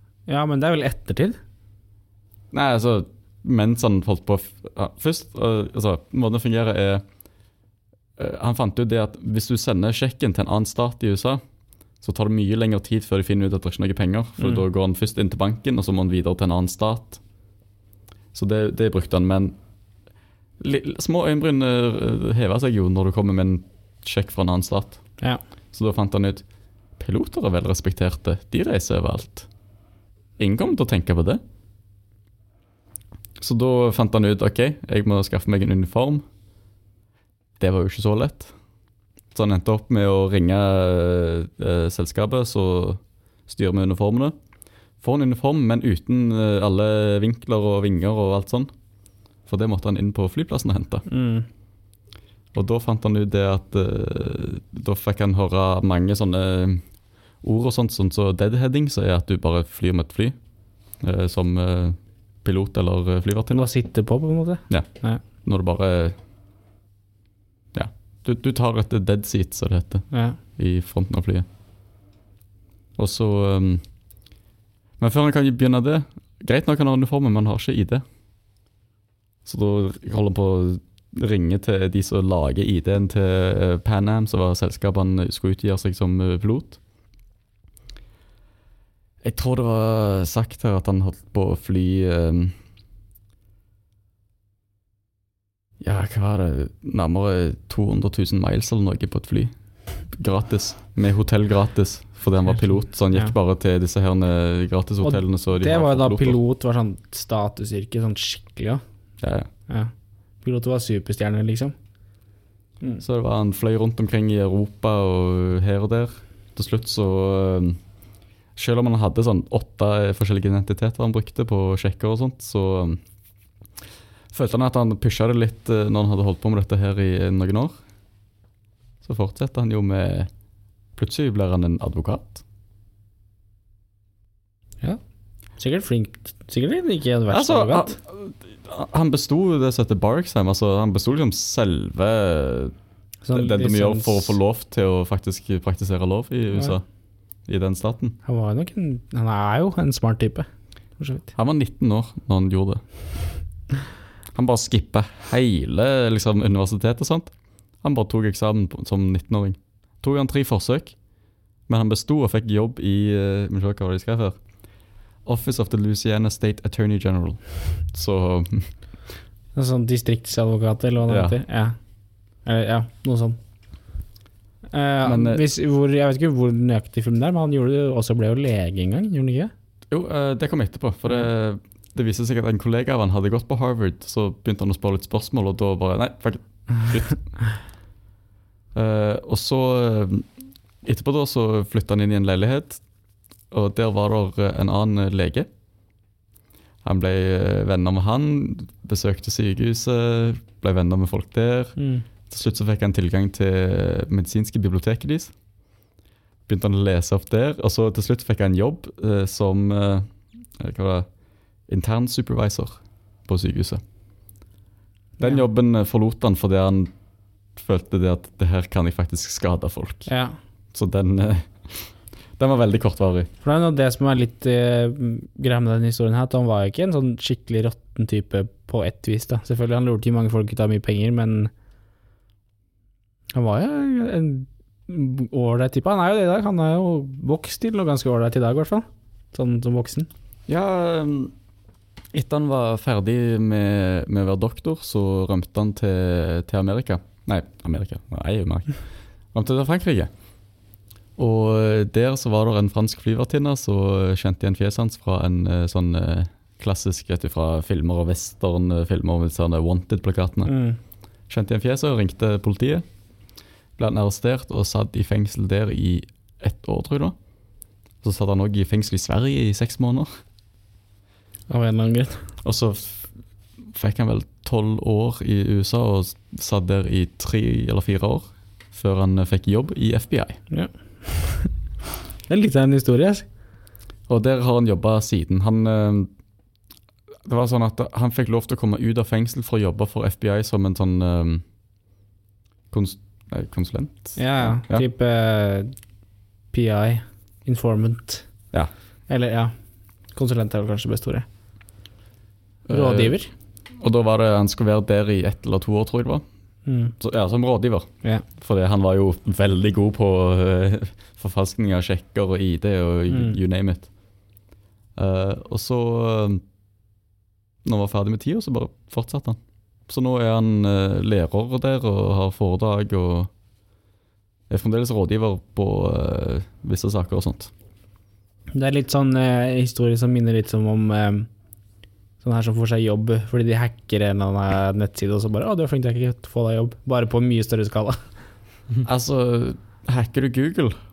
Ja, men det er vel ettertid? Nei, altså Mens han holdt på å f- ja, Først, eh, altså, måten det fungerer er eh, Han fant ut det at hvis du sender sjekken til en annen stat i USA, så tar det mye lengre tid før de finner ut at det er ikke er noe penger. For Mm. da går han først inn til banken, og så må han videre til en annen stat. Så det, det brukte han. Men li- små øyenbryn eh, hever seg jo når du kommer med en sjekk fra en annen stat. Ja. Så da fant han ut Piloter er vel respekterte. De reiser overalt. Ingen kommer til å tenke på det. Så da fant han ut ok, jeg må skaffe meg en uniform. Det var jo ikke så lett. Så han endte opp med å ringe eh, selskapet som styrer med uniformene. Får en uniform, men uten eh, alle vinkler og vinger og alt sånn. For det måtte han inn på flyplassen og hente. Mm. Og da fant han ut det at eh, Da fikk han høre mange sånne ord og sånt, sånn som deadheading, som er at du bare flyr med et fly. eh, som eh, pilot eller eh, flyvertinne. Til å sitte på, på en måte. Når du bare Ja. Du, du tar et dead seat, som det heter, Ja. i fronten av flyet. Og så eh, Men før han kan begynne det Greit nok han har uniformen, men han har ikke ID. Så da holder han på å ringe til de som lager ID-en til eh, Pan Am, som var selskapet han skulle utgjøre seg som eh, pilot. Jeg tror det var sagt her at han holdt på å fly eh, Ja, hva var det? Nærmere 200 000 miles eller noe på et fly. Gratis. Med hotell gratis, fordi han var pilot. Så han Sånn gikk Ja. bare til disse her eh, gratishotellene. så de Det har var jo da fått piloter. pilot var sånn statusyrke, sånn skikkelig, ja. Ja, ja. ja. Piloter var superstjerner, liksom. Mm. Så det var han fløy rundt omkring i Europa og her og der. Til slutt så eh, Selv om han hadde sånn åtte forskjellige identiteter han brukte på sjekker og sånt, så eh, følte han at han pusha det litt eh, når han hadde holdt på med dette her i eh, noen år. Så fortsetter han jo med Plutselig blir han en advokat. Sikkert flink Sikkert ikke hadde vært så han, godt. han besto det som heter Barksheim. Altså, han besto liksom selve Sånn den litt de gjør sånn- for å få lov til å faktisk praktisere lov i USA. I den staten. Han var nok en Han er jo en smart type, for så vidt. Han var 19 år når han gjorde det. Han bare skippa hele liksom, universitetet og sånt. Han bare tok eksamen på, som 19-åring. Tok han tre forsøk, men han besto og fikk jobb i eh, må se hva var det de skrev her. Office of the Louisiana State Attorney General. Så En Sånn distriktsadvokat, eller hva det Ja. heter. Ja. Eller, ja, noe sånn. Eh, Men, eh, hvis, hvor, jeg vet ikke hvor nøyaktig film det er, men han gjorde det jo- også ble jo lege en gang, gjorde han ikke? Jo, eh, det kom etterpå. For det, det viste seg at en kollega av han hadde gått på Harvard. Så begynte han å spørre litt spørsmål, og da bare Nei, ferdig. Slutt. Eh, og så eh, Etterpå da så flytta han inn i en leilighet, og der var det en annen eh, lege. Han ble eh, venner med han, besøkte sykehuset, ble venner med folk der. Til slutt så fikk han tilgang til medisinske biblioteket deres. Begynte han å lese opp der, og så til slutt fikk han jobb eh, som eh, hva var det, intern supervisor på sykehuset. Den Ja. jobben eh, forlot han fordi han følte det at det her kan jeg faktisk skade folk. Ja. Så den, eh, den var veldig kortvarig. For det er noe av det som er litt eh, greia med den historien her, at han var jo ikke en sånn skikkelig råtten type på ett vis, da. Selvfølgelig, han lurte jo mange folk ut av mye penger, men Han var jo en ålreit type. Han er jo det i dag. Han er jo vokst til og ganske ålreit i dag, i hvert fall. Sånn som voksen. Ja, um, etter han var ferdig med, med å være doktor, så rømte han til, til Amerika. Nei, Amerika. Nei, Amerika. Rømte til Frankrike. Og eh, der så var det en fransk flyvertinne som kjente igjen fjeset hans fra en eh, sånn eh, klassisk vet du, fra filmer og westernfilmer med sånne Wanted-plakatene. Mm. Kjente igjen fjeset og ringte politiet. Ble han arrestert og satt i fengsel der i ett år, tror jeg. da. Så satt han òg i fengsel i Sverige i seks måneder. Av en eller annen grunn. Og så f- fikk han vel tolv år i USA og s- satt der i tre eller fire år før han eh, fikk jobb i FBI. Det er litt av en historie. Altså. Og der har han jobba siden. Han eh, Det var sånn at han fikk lov til å komme ut av fengsel for å jobbe for FBI som en sånn eh, kons nei, konsulent. Ja, Ja. Type eh, PI, informant. Ja. Eller ja, konsulent er vel kanskje det beste ordet. Eh, Rådgiver. og da var det han skulle være der i ett eller to år, tror jeg det var. Mm. Så, ja, som rådgiver. Ja. Fordi han var jo veldig god på eh, forfalskning av sjekker og ID og you, Mm. you name it. Eh, og så eh, Når han var ferdig med tida, så bare fortsatte han. Så nå er han eh, lærer der og har foredrag og er fremdeles rådgiver på eh, visse saker og sånt. Det er litt sånn eh, historie som minner litt som om eh, sånn her som får seg jobb fordi de hacker en eller annen nettside, og så bare 'Å, du er flink til å hacke, få deg jobb'. Bare på en mye større skala. Mhm. Altså, hacker du Google,